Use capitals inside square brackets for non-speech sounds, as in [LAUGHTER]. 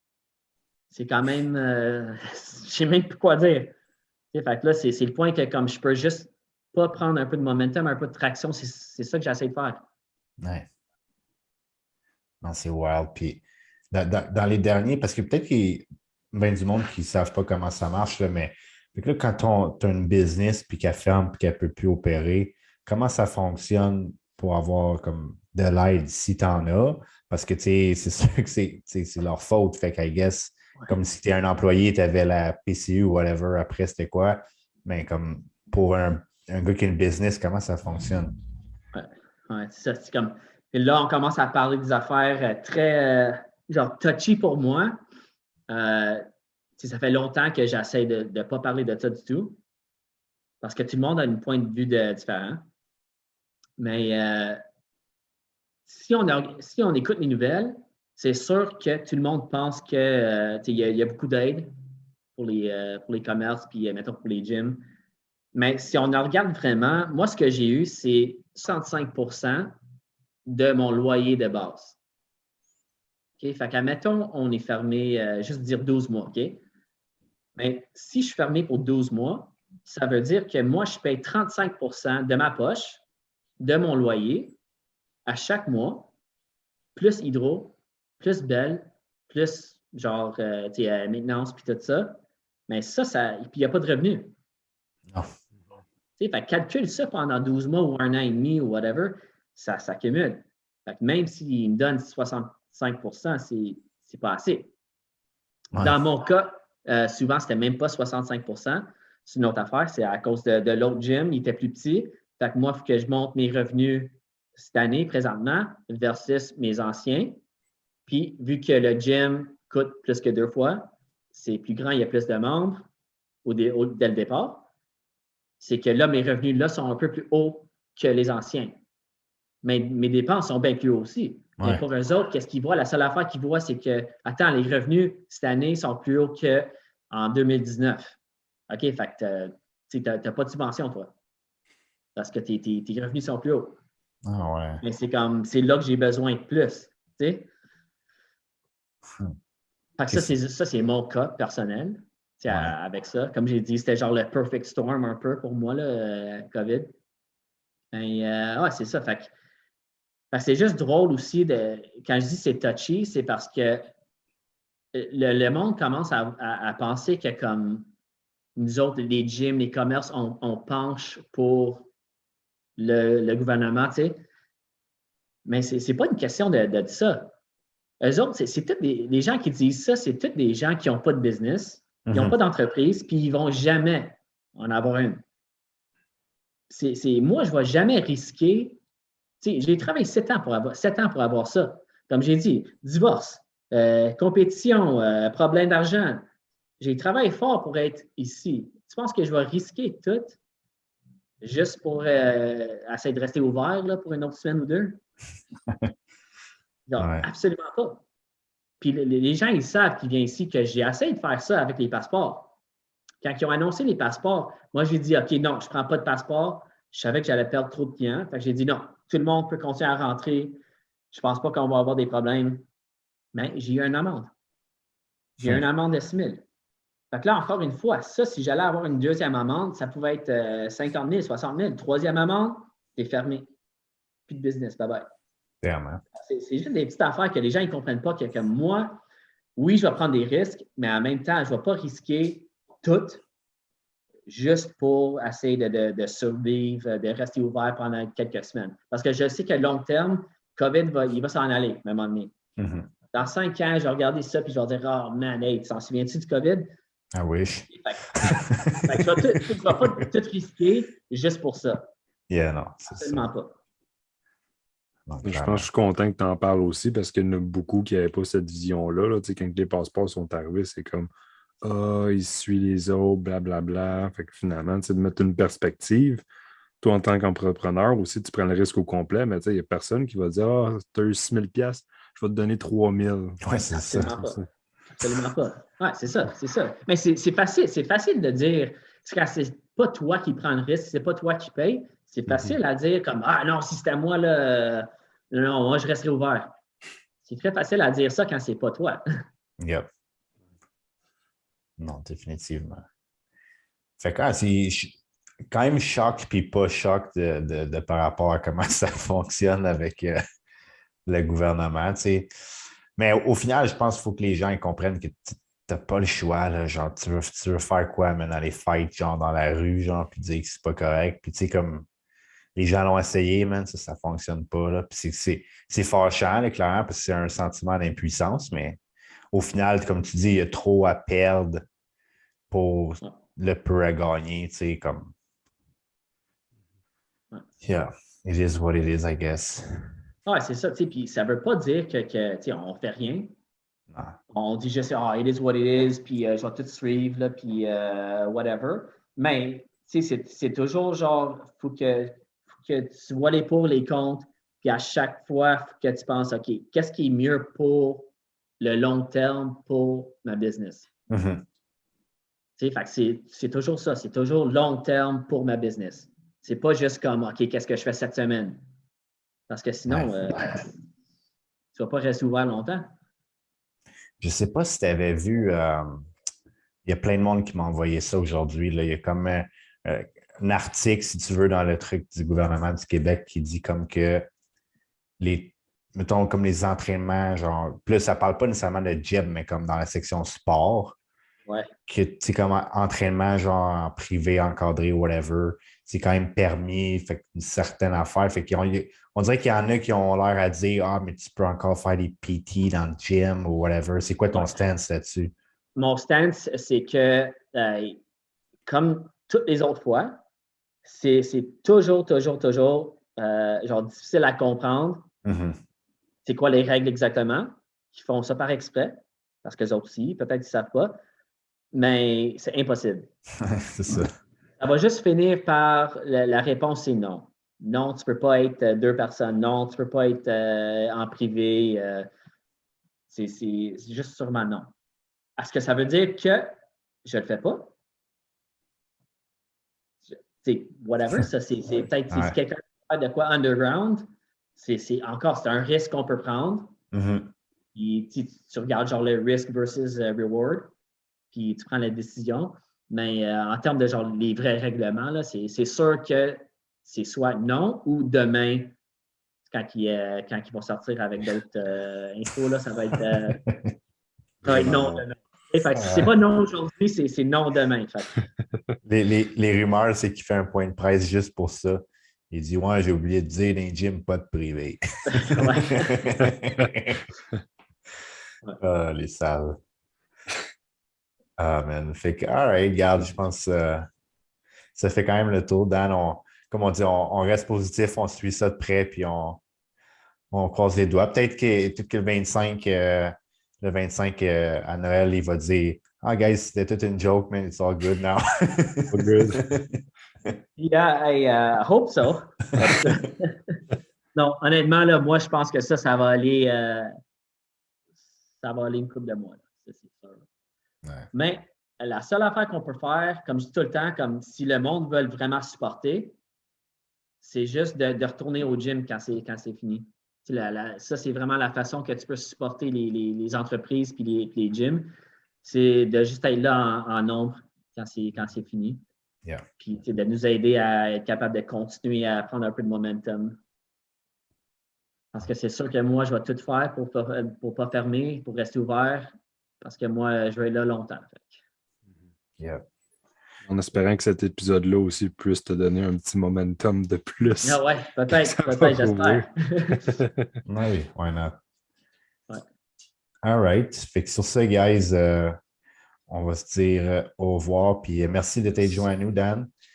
c'est quand même. Euh, je ne sais même plus quoi dire. fait que là, c'est le point que comme je peux juste pas prendre un peu de momentum, un peu de traction, c'est ça que j'essaie de faire. Ouais. Non, c'est wild. Puis dans, les derniers, parce que peut-être qu'il y a du monde qui ne savent pas comment ça marche, mais là, quand tu as une business puis qu'elle ferme puis qu'elle ne peut plus opérer, comment ça fonctionne pour avoir comme de l'aide si tu en as? Parce que c'est [LAUGHS] sûr que c'est leur faute. Fait qu'I guess comme si tu es un employé, tu avais la PCU ou whatever, après c'était quoi? Mais comme pour un, gars qui a une business, comment ça fonctionne? Ouais, c'est ça. comme. Et là, on commence à parler des affaires euh, très euh, genre touchy pour moi. euh, ça fait longtemps que j'essaie de ne pas parler de ça du tout. Parce que tout le monde a un point de vue différent. Mais euh, si, on si on écoute les nouvelles, c'est sûr que tout le monde pense qu'il euh, y, a beaucoup d'aide pour les, euh, pour les commerces, puis mettons pour les gyms. Mais si on en regarde vraiment, moi, ce que j'ai eu, c'est 65% de mon loyer de base. OK? Fait qu'admettons, on est fermé, juste dire 12 mois, OK? Mais si je suis fermé pour 12 mois, ça veut dire que moi, je paye 35% de ma poche, de mon loyer, à chaque mois, plus hydro, plus belle, plus genre euh, euh, maintenance, puis tout ça. Mais ça, ça puis il n'y a pas de revenu. Non. Fait, calcule ça pendant 12 mois ou un an et demi ou whatever, ça s'accumule. Même s'il me donne 65% c'est pas assez. Dans mon cas, euh, souvent, c'était même pas 65% C'est une autre affaire. C'est à cause de, l'autre gym, il était plus petit. Fait que moi, il faut que je monte mes revenus cette année, présentement, versus mes anciens. Puis, vu que le gym coûte plus que deux fois, c'est plus grand, il y a plus de membres au, dès le départ, c'est que là, mes revenus là sont un peu plus hauts que les anciens. Mais mes dépenses sont bien plus hauts aussi. Mais pour eux autres, qu'est-ce qu'ils voient? La seule affaire qu'ils voient, c'est que, attends, les revenus cette année sont plus hauts qu'en 2019. OK, fait que tu n'as pas de subvention, toi. Parce que tes, revenus sont plus hauts. Ah ouais. Mais c'est comme, c'est là que j'ai besoin de plus. Tu sais? Hmm. Fait que ça, c'est mon cas personnel. avec ça. Comme j'ai dit, c'était genre le perfect storm un peu pour moi, là, euh, COVID. Et, euh, ouais, c'est ça. Fait que c'est juste drôle aussi de. Quand je dis c'est touchy, c'est parce que le, monde commence à, penser que comme nous autres, les gyms, les commerces, on, penche pour le, gouvernement, tu sais. Mais ce n'est pas une question de, de, ça. Eux autres, c'est tous les, gens qui disent ça, c'est tous des gens qui n'ont pas de business, qui n'ont mm-hmm. pas d'entreprise, puis ils ne vont jamais en avoir une. C'est, moi, je ne vais jamais risquer j'ai travaillé sept ans, pour avoir, sept ans pour avoir ça. Comme j'ai dit, divorce, euh, compétition, euh, problème d'argent. J'ai travaillé fort pour être ici. Tu penses que je vais risquer tout juste pour euh, essayer de rester ouvert là, pour une autre semaine ou deux? [LAUGHS] Absolument pas. Puis les, gens, ils savent qui viennent ici que j'ai essayé de faire ça avec les passeports. Quand ils ont annoncé les passeports, moi, j'ai dit, OK, non, je ne prends pas de passeport. Je savais que j'allais perdre trop de clients. Fait que j'ai dit, non, tout le monde peut continuer à rentrer. Je ne pense pas qu'on va avoir des problèmes. Mais j'ai eu une amende. J'ai eu une amende de 6 000. Fait là, encore une fois, ça, si j'allais avoir une deuxième amende, ça pouvait être 50 000, 60 000. Troisième amende, c'est fermé. Plus de business. Bye bye. C'est juste des petites affaires que les gens ne comprennent pas que comme moi, oui, je vais prendre des risques, mais en même temps, je ne vais pas risquer tout juste pour essayer de, survivre, de rester ouvert pendant quelques semaines. Parce que je sais que long terme, COVID, va, il va s'en aller à un moment donné. Mm-hmm. Dans cinq ans, je vais regarder ça et je vais dire Oh man, hey, tu t'en souviens-tu du COVID? Ah oui. tu ne vas pas tout risquer juste pour ça. [LAUGHS] Yeah, non. Absolument pas. Je pense que je suis content que tu en parles aussi parce qu'il y en a beaucoup qui n'avaient pas cette vision-là. Là. Quand les passeports sont arrivés, c'est comme ah, il suit les autres, blablabla. Bla, bla. Fait que finalement, c'est de mettre une perspective. Toi, en tant qu'entrepreneur aussi, tu prends le risque au complet, mais il n'y a personne qui va dire Ah, tu as eu 6 000 je vais te donner 3 000 Oui, c'est ça. Absolument pas. Oui, c'est ça, c'est ça. Mais c'est facile, c'est facile de dire, c'est pas toi qui prends le risque, c'est pas toi qui payes. C'est mm-hmm. facile à dire comme Ah non, si c'était moi, là, non, moi, je resterai ouvert. C'est très facile à dire ça quand c'est pas toi. [LAUGHS] Yep. Non, définitivement. Fait que ah, c'est quand même choc puis pas choc de, par rapport à comment [LAUGHS] ça fonctionne avec euh, le gouvernement. Mais au final, je pense qu'il faut que les gens comprennent que tu n'as pas le choix. Là, genre, tu veux, tu veux faire quoi, mais aller fight genre dans la rue, genre, puis dire que c'est pas correct. Puis tu sais, comme les gens l'ont essayé, man, ça, ça fonctionne pas. Là. Puis c'est fâchant, clairement, parce que c'est un sentiment d'impuissance, mais au final, comme tu dis, il y a trop à perdre pour le peu à gagner, tu sais, comme. Yeah, it is what it is, I guess. Ouais, c'est ça, tu sais, puis ça veut pas dire que, que tu sais, on fait rien. On dit juste, ah, it is what it is, puis euh, je vais tout suivre, là, puis euh, whatever. Mais, tu sais, c'est- c'est toujours genre, faut que, que tu vois les pour, les contre, puis à chaque fois, que tu penses, OK, qu'est-ce qui est mieux pour le long terme pour ma business? Mhm. Que c'est- toujours ça, c'est toujours long terme pour ma business. C'est pas juste comme, OK, qu'est-ce que je fais cette semaine? Parce que sinon, Ouais. euh, tu vas pas rester ouvert longtemps. Je ne sais pas si tu avais vu, euh, il y a plein de monde qui m'a envoyé ça aujourd'hui. Il y a comme euh, un article, si tu veux, dans le truc du gouvernement du Québec qui dit comme que les, mettons, comme les entraînements, genre, plus ça ne parle pas nécessairement de gym, mais comme dans la section sport, Ouais. que tu sais, comme entraînement, genre en privé, encadré, whatever, c'est quand même permis, fait une certaine affaire. Fait qu'ils ont- on dirait qu'il y en a qui ont l'air à dire Ah, mais tu peux encore faire des PT dans le gym ou whatever. C'est quoi ton stance là-dessus? Mon stance, c'est que, euh, comme toutes les autres fois, c'est toujours, toujours, toujours, euh, genre difficile à comprendre. Mhm. C'est quoi les règles exactement? Ils font ça par exprès, parce que les autres aussi, peut-être qu'ils ne savent pas, mais c'est impossible. [LAUGHS] c'est ça. Ça va juste finir par la, la réponse, c'est non. Non, tu ne peux pas être euh, deux personnes. Non, tu ne peux pas être euh, en privé. euh, c'est c'est- c'est juste sûrement non. Est-ce que ça veut dire que je ne le fais pas? C'est whatever, ça, c'est peut-être si Ouais. quelqu'un fait de quoi underground, c'est encore, c'est un risque qu'on peut prendre. Mhm. Puis tu, tu regardes genre le risk versus euh, reward, puis tu prends la décision. Mais euh, en termes de genre les vrais règlements, c'est sûr que c'est soit non ou demain, quand il, euh, quand ils vont sortir avec d'autres infos, là, ça va être, ça va être non [LAUGHS] demain. Et fait que si c'est pas non aujourd'hui, c'est non demain. Fait Les, les- les rumeurs, c'est qu'il fait un point de presse juste pour ça. Il dit Ouais, j'ai oublié de dire dans gyms, pas de privé. [LAUGHS] Ah, les salles. Ah, man. Fait que, all right, regarde, je pense que ça fait quand même le tour. Dan, on- comme on dit, on, on reste positif, on suit ça de près, puis on, on croise les doigts. Peut-être que, peut-être que le 25, euh, le 25 euh, à Noël, il va dire Ah, guys, c'était toute une joke, man, it's all good now. All good. [LAUGHS] yeah, I uh, hope so. [LAUGHS] non, honnêtement, là, moi, je pense que ça, ça va aller, euh, ça va aller une couple de mois. là. Ça, c'est sûr. Ouais. Mais la seule affaire qu'on peut faire, comme je dis tout le temps, comme si le monde veut vraiment supporter, c'est juste de, de retourner au gym quand c'est, quand c'est fini. La- la- ça, c'est vraiment la façon que tu peux supporter les, les- les entreprises puis les, les gyms. C'est de juste être là en, en nombre quand c'est, quand c'est fini. Yeah. Puis de nous aider à être capable de continuer à prendre un peu de momentum. Parce que c'est sûr que moi, je vais tout faire pour ne pour pas fermer, pour rester ouvert. Parce que moi, je vais être là longtemps. Yeah. En espérant que cet épisode-là aussi puisse te donner un petit momentum de plus. Ah ouais, peut-être, [LAUGHS] peut-être, j'espère. Oui, [LAUGHS] [LAUGHS] why not? All right. Fait que sur ça, guys, euh, on va se dire euh, au revoir. Puis euh, merci de t'être joint à nous, Dan.